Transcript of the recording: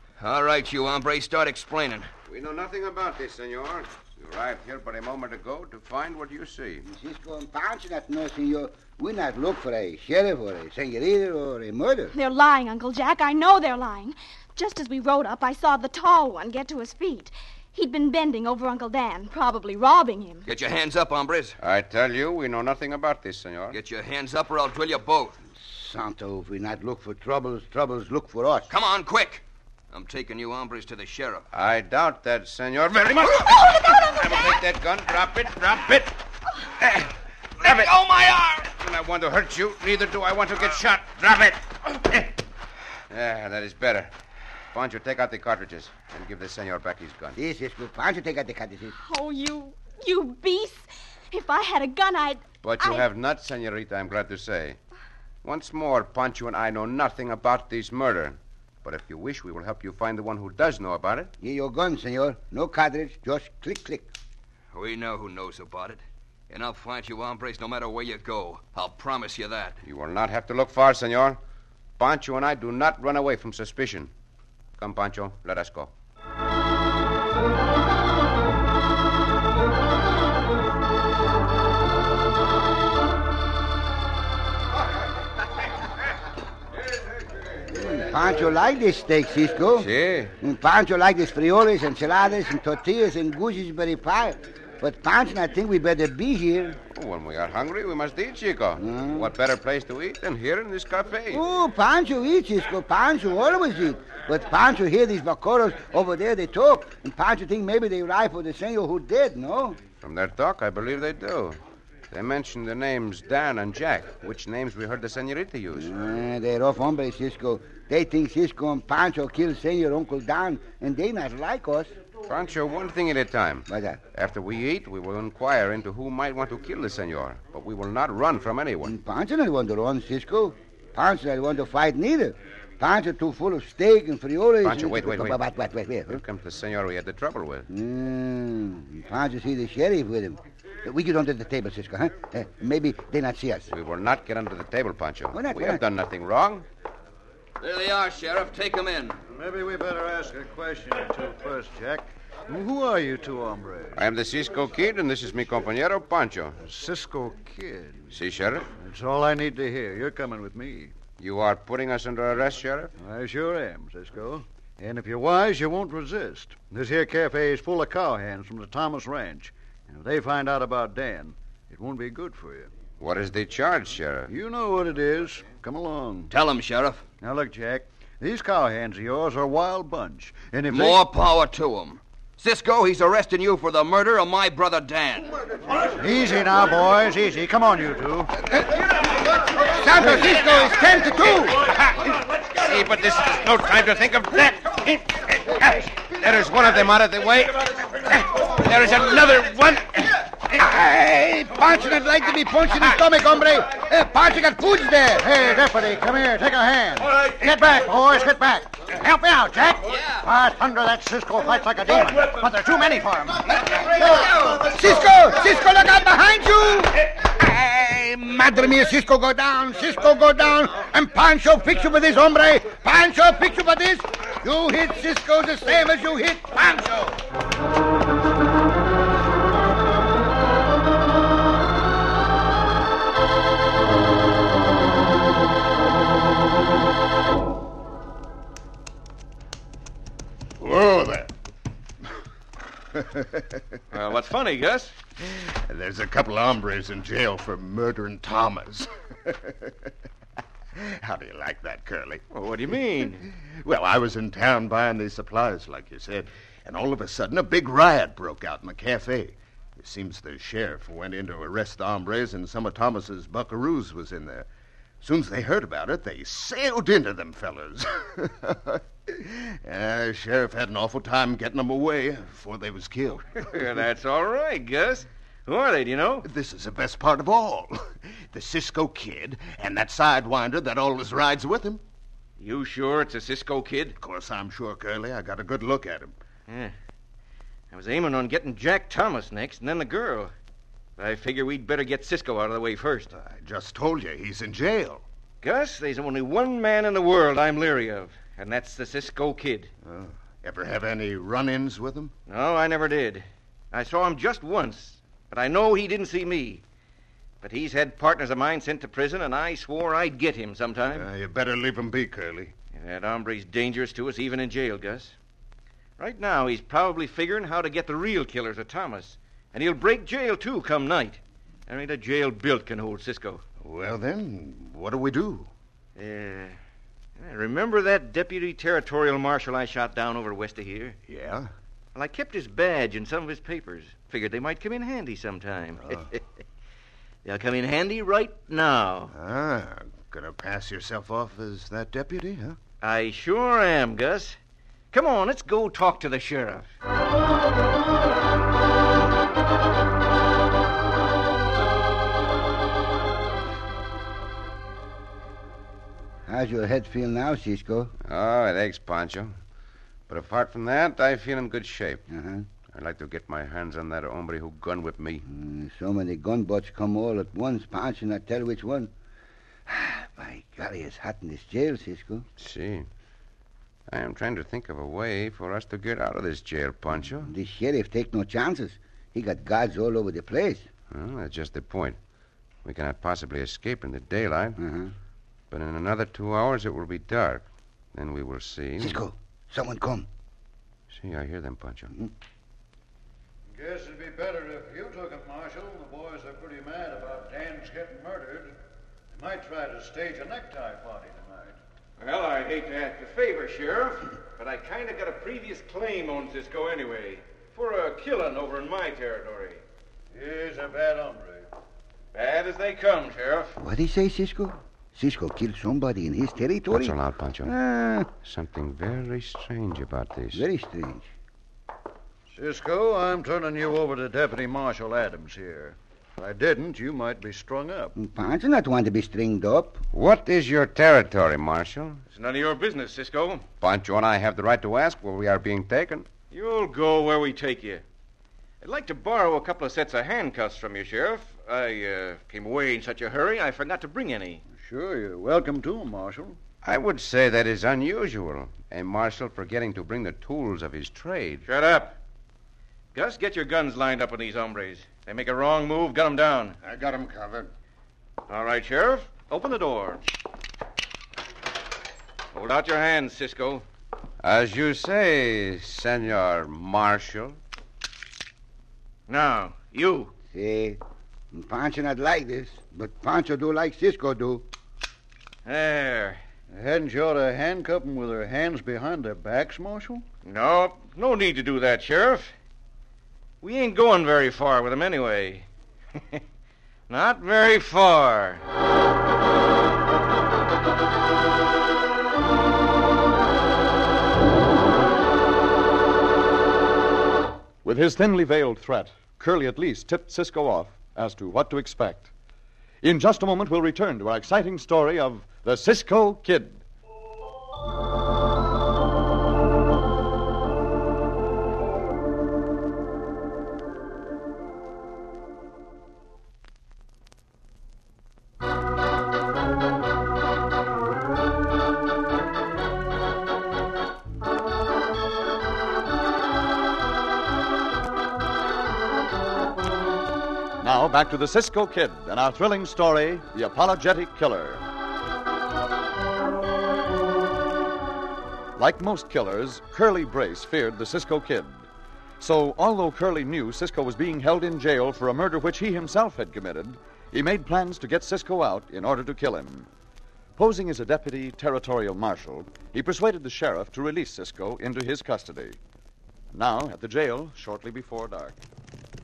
All right, you hombre, start explaining. We know nothing about this, senor. Your arrived here but a moment ago to find what you see. Cisco and Pancho not know, senor. We not look for a sheriff or a senorita or a murder. They're lying, Uncle Jack. I know they're lying. Just as we rode up, I saw the tall one get to his feet. He'd been bending over Uncle Dan, probably robbing him. Get your hands up, hombres. I tell you, we know nothing about this, senor. Get your hands up, or I'll drill you both. Santo, if we not look for troubles, troubles look for us. Come on, quick. I'm taking you hombres to the sheriff. I doubt that, senor, Ah, very much. I will take that gun. Drop it, drop it. There. Drop it. Oh, my arm! Do not want to hurt you, neither do I want to get shot. Drop it. Yeah, that is better. Pancho, take out the cartridges and give the senor back his gun. This Cisco, Pancho take out the cartridges. Oh, you, you beast. If I had a gun, I'd. But you I- have not, senorita, I'm glad to say. Once more, Pancho and I know nothing about this murder. But if you wish, we will help you find the one who does know about it. Here your gun, senor. No cartridge, just click, click. We know who knows about it. And I'll find you hombres no matter where you go. I'll promise you that. You will not have to look far, senor. Pancho and I do not run away from suspicion. Come, Pancho, let us go. Pancho like this steak, Cisco. See? And Pancho like this frijoles, enchiladas, and tortillas, and gooseberry pie. But Pancho, I think we better be here. When we are hungry, we must eat, Chico. Hmm? What better place to eat than here in this cafe? Oh, Pancho eat, Cisco. Pancho always eat. But Pancho hear these vaqueros over there, they talk. And Pancho think maybe they ride for the senor who dead, no? From their talk, I believe they do. They mentioned the names Dan and Jack, which names we heard the senorita use. Uh, they rough hombre, Cisco. They think Cisco and Pancho kill senor Uncle Don, and they not like us. uh, Pancho, one thing at a time. What's that? After we eat, we will inquire into who might want to kill the senor, but we will not run from anyone. And Pancho not want to run, Cisco. Pancho not want to fight neither. Pancho too full of steak and frijoles. Pancho, wait, wait, wait. Wait, wait, wait, wait. Here comes the senor we had the trouble with. Mm, Pancho see the sheriff with him. We get under the table, Cisco, huh? Uh, maybe they not see us. We will not get under the table, Pancho. Why not? we Why have not? done nothing wrong. There they are, Sheriff. Take 'em in. Maybe we better ask a question or two first, Jack. Who are you two hombres? I am the Cisco Kid, and this is mi compañero Pancho. Cisco Kid. See, Sheriff? That's all I need to hear. You're coming with me. You are putting us under arrest, Sheriff? I sure am, Cisco. And if you're wise, you won't resist. This here cafe is full of cowhands from the Thomas Ranch. And if they find out about Dan, it won't be good for you. What is the charge, Sheriff? You know what it is. Come along. Tell 'em, Sheriff. Now look, Jack. These cowhands of yours are a wild bunch. And if More power to 'em. Cisco, he's arresting you for the murder of my brother Dan. They... Easy now, boys. Easy. Come on, you two. Santo Cisco is 10 to 2. See, but this is no time to think of that. There is one of them out of the way. There is another one. Hey, Pancho not like to be punched in the stomach, hombre. Eh, Hey, Pancho got foods there. Hey, deputy, come here. Take a hand. Get back, boys. Get back. Help me out, Jack. Yeah. Ah, thunder, that Cisco fights like a demon. But there are too many for him. Cisco! Cisco, look out behind you! Hey, madre mia, Cisco, go down. Cisco, go down. And Pancho, fix you with this, hombre. Pancho, fix you with this. You hit Cisco the same as you hit Pancho. Whoa there. Well, what's funny, Gus? There's a couple of hombres in jail for murdering Thomas. How do you like that, Curly? Well, what do you mean? Well, I was in town buying these supplies, like you said, and all of a sudden a big riot broke out in the cafe. It seems the sheriff went in to arrest the hombres, and some of Thomas's buckaroos was in there. Soon as they heard about it, they sailed into them fellers. uh, sheriff had an awful time getting them away before they was killed. Well, that's all right, Gus. Who are they, do you know? This is the best part of all. The Cisco kid and that sidewinder that always rides with him. You sure it's a Cisco kid? Of course, I'm sure, Curly, I got a good look at him. I was aiming on getting Jack Thomas next and then the girl. But I figure we'd better get Cisco out of the way first. I just told you he's in jail. Gus, there's only one man in the world I'm leery of, and Uh, that's the Cisco kid. Ever have any run ins with him? No, I never did. I saw him just once, but I know he didn't see me. But he's had partners of mine sent to prison, and I swore I'd get him sometime. Uh, you better leave him be, Curly. That hombre's dangerous to us even in jail, Gus. Right now, he's probably figuring how to get the real killers of Thomas. And he'll break jail, too, come night. There ain't a jail built can hold Cisco. Well, then, what do we do? Uh, remember that deputy territorial marshal I shot down over west of here? Yeah? Well, I kept his badge and some of his papers. Figured they might come in handy sometime. Uh. They'll come in handy right now. Ah, gonna pass yourself off as that deputy, huh? I sure am, Gus. Come on, let's go talk to the sheriff. How's your head feel now, Cisco? Oh, it aches, Pancho. But apart from that, I feel in good shape. Uh-huh. I'd like to get my hands on that hombre who gun whipped me. Uh, so many gunboats come all at once, Pancho, not tell which one. By golly, it's hot in this jail, Cisco. See. I am trying to think of a way for us to get out of this jail, Pancho. This sheriff take no chances. He got guards all over the place. Well, that's just the point. We cannot possibly escape in the daylight, Uh-huh. but in another two hours it will be dark. Then we will see. Cisco, someone come. See, I hear them, Pancho. Guess it'd be better if you took it, Marshal. The boys are pretty mad about Dan's getting murdered. They might try to stage a necktie party tonight. Well, I hate to ask a favor, Sheriff, but I kind of got a previous claim on Cisco anyway, for a killing over in my territory. He's a bad hombre. Bad as they come, Sheriff. What he say, Cisco? Cisco killed somebody in his territory? What's allowed, Pancho? Ah, Something very strange about this. very strange. Cisco, I'm turning you over to Deputy Marshal Adams here. If I didn't, you might be strung up. Mm, Pancho not want to be stringed up. What is your territory, Marshal? It's none of your business, Cisco. Pancho and I have the right to ask where we are being taken. You'll go where we take you. I'd like to borrow a couple of sets of handcuffs from you, Sheriff. I uh, came away in such a hurry, I forgot to bring any. Sure, you're welcome to 'em, Marshal. I would say that is unusual. A marshal forgetting to bring the tools of his trade. Shut up. Gus, get your guns lined up on these hombres. They make a wrong move, gun 'em down. I got him covered. All right, Sheriff. Open the door. Hold out your hands, Cisco. As you say, Senor Marshal. Now, you. See, mm, Pancho not like this, but Pancho do like Cisco do. There. Hadn't you ought to handcuff 'em with their hands behind their backs, Marshal? No, no need to do that, Sheriff. We ain't going very far with him anyway. Not very far. With his thinly veiled threat, Curly at least tipped Cisco off as to what to expect. In just a moment, we'll return to our exciting story of the Cisco Kid. Now, back to the Cisco Kid and our thrilling story The Apologetic Killer. Like most killers, Curly Brace feared the Cisco Kid. So, although Curly knew Cisco was being held in jail for a murder which he himself had committed, he made plans to get Cisco out in order to kill him. Posing as a deputy territorial marshal, he persuaded the sheriff to release Cisco into his custody. Now, at the jail, shortly before dark.